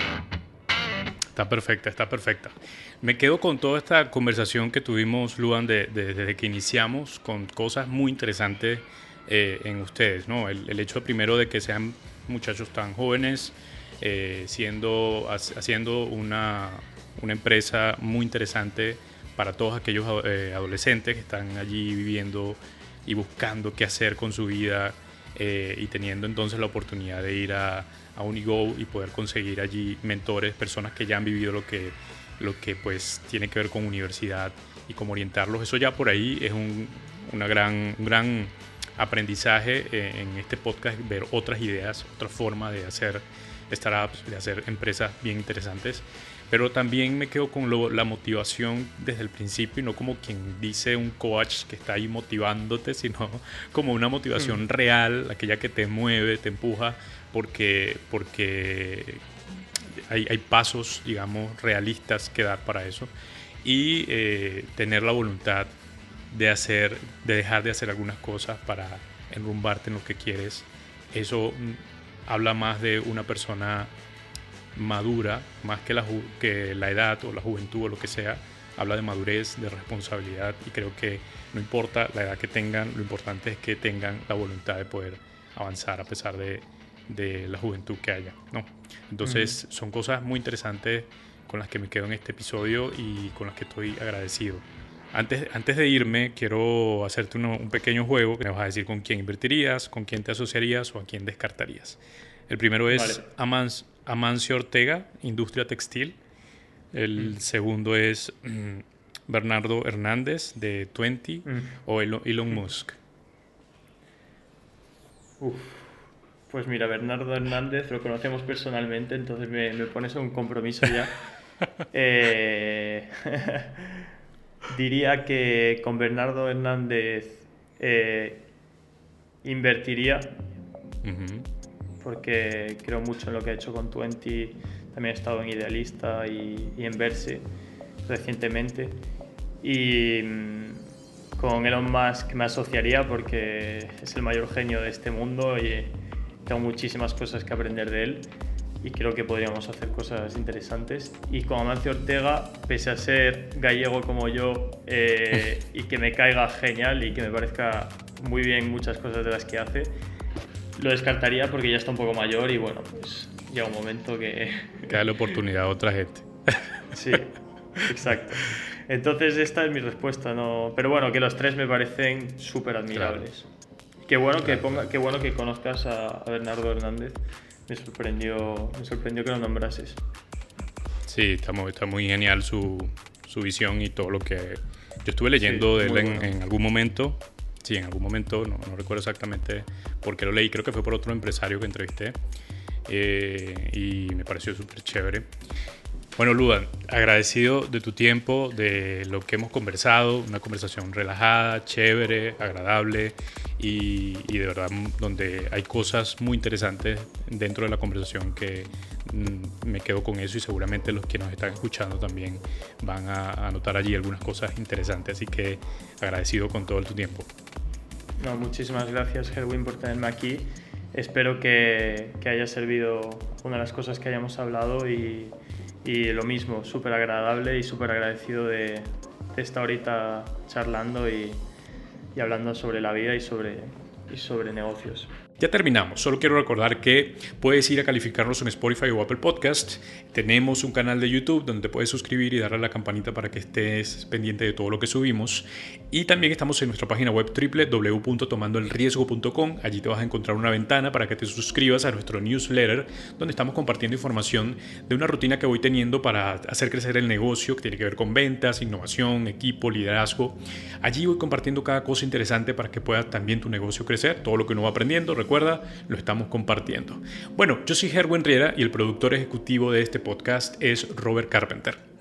Está perfecta, está perfecta. Me quedo con toda esta conversación que tuvimos, Luan, desde que iniciamos, con cosas muy interesantes eh, en ustedes, ¿no? El, el, hecho primero de que sean muchachos tan jóvenes, eh, siendo, haciendo una, una, empresa muy interesante para todos aquellos eh, adolescentes que están allí viviendo y buscando qué hacer con su vida eh, y teniendo entonces la oportunidad de ir a, a, Unigo y poder conseguir allí mentores, personas que ya han vivido lo que, lo que pues tiene que ver con universidad y cómo orientarlos. Eso ya por ahí es un, una gran, un gran aprendizaje en este podcast, ver otras ideas, otra forma de hacer startups, de hacer empresas bien interesantes. Pero también me quedo con la motivación desde el principio y no como quien dice un coach que está ahí motivándote, sino como una motivación mm. real, aquella que te mueve, te empuja, porque, porque hay, hay pasos, digamos, realistas que dar para eso. Y eh, tener la voluntad de hacer, de dejar de hacer algunas cosas para enrumbarte en lo que quieres. Eso habla más de una persona madura, más que la, que la edad o la juventud o lo que sea, habla de madurez, de responsabilidad y creo que no importa la edad que tengan, lo importante es que tengan la voluntad de poder avanzar a pesar de, de la juventud que haya. ¿no? Entonces son cosas muy interesantes con las que me quedo en este episodio y con las que estoy agradecido. Antes, antes de irme, quiero hacerte un pequeño juego que me vas a decir con quién invertirías, con quién te asociarías o a quién descartarías. El primero es Amancio Ortega, Industria Textil. El mm. segundo es mm, Bernardo Hernández, de Twenty, mm. o Elon, Musk. Pues mira, Bernardo Hernández lo conocemos personalmente, entonces me, me pones un compromiso ya. eh... diría que con Bernardo Hernández eh, invertiría porque creo mucho en lo que ha hecho con Twenty. También he estado en Idealista y, en Verse recientemente. Y mm, con Elon Musk me asociaría porque es el mayor genio de este mundo y tengo muchísimas cosas que aprender de él y creo que podríamos hacer cosas interesantes. Y con Amancio Ortega, pese a ser gallego como yo eh, y que me caiga genial y que me parezca muy bien muchas cosas de las que hace, lo descartaría porque ya está un poco mayor y bueno, pues llega un momento que... Que da la oportunidad a otra gente. sí, exacto. Entonces esta es mi respuesta, no... Pero bueno, que los tres me parecen súper admirables. Qué bueno que ponga, qué bueno que conozcas a, Bernardo Hernández. Me sorprendió, me sorprendió que lo nombrases. Sí, está muy, está muy genial su, su visión y todo lo que yo estuve leyendo de él en, algún momento. Sí, en algún momento, no, recuerdo exactamente por qué lo leí, creo que fue por otro empresario que entrevisté. Eh, y me pareció súper chévere. Bueno, Luda, agradecido de tu tiempo, de lo que hemos conversado, una conversación relajada, chévere, agradable y, de verdad donde hay cosas muy interesantes dentro de la conversación que mm, me quedo con eso y seguramente los que nos están escuchando también van a, a notar allí algunas cosas interesantes, así que agradecido con todo tu tiempo. No, muchísimas gracias, Herwin, por tenerme aquí. Espero que, que haya servido una de las cosas que hayamos hablado y y lo mismo, súper agradable y súper agradecido de, estar ahorita charlando y, y, hablando sobre la vida y sobre, y sobre negocios. Ya terminamos, solo quiero recordar que puedes ir a calificarnos en Spotify o Apple Podcast. Tenemos un canal de YouTube donde te puedes suscribir y darle a la campanita para que estés pendiente de todo lo que subimos. Y también estamos en nuestra página web www.tomandoelriesgo.com. Allí te vas a encontrar una ventana para que te suscribas a nuestro newsletter donde estamos compartiendo información de una rutina que voy teniendo para hacer crecer el negocio que tiene que ver con ventas, innovación, equipo, liderazgo. Allí voy compartiendo cada cosa interesante para que pueda también tu negocio crecer, todo lo que uno va aprendiendo recuerda, lo estamos compartiendo. Bueno, yo soy Gerwin Riera y el productor ejecutivo de este podcast es Robert Carpenter.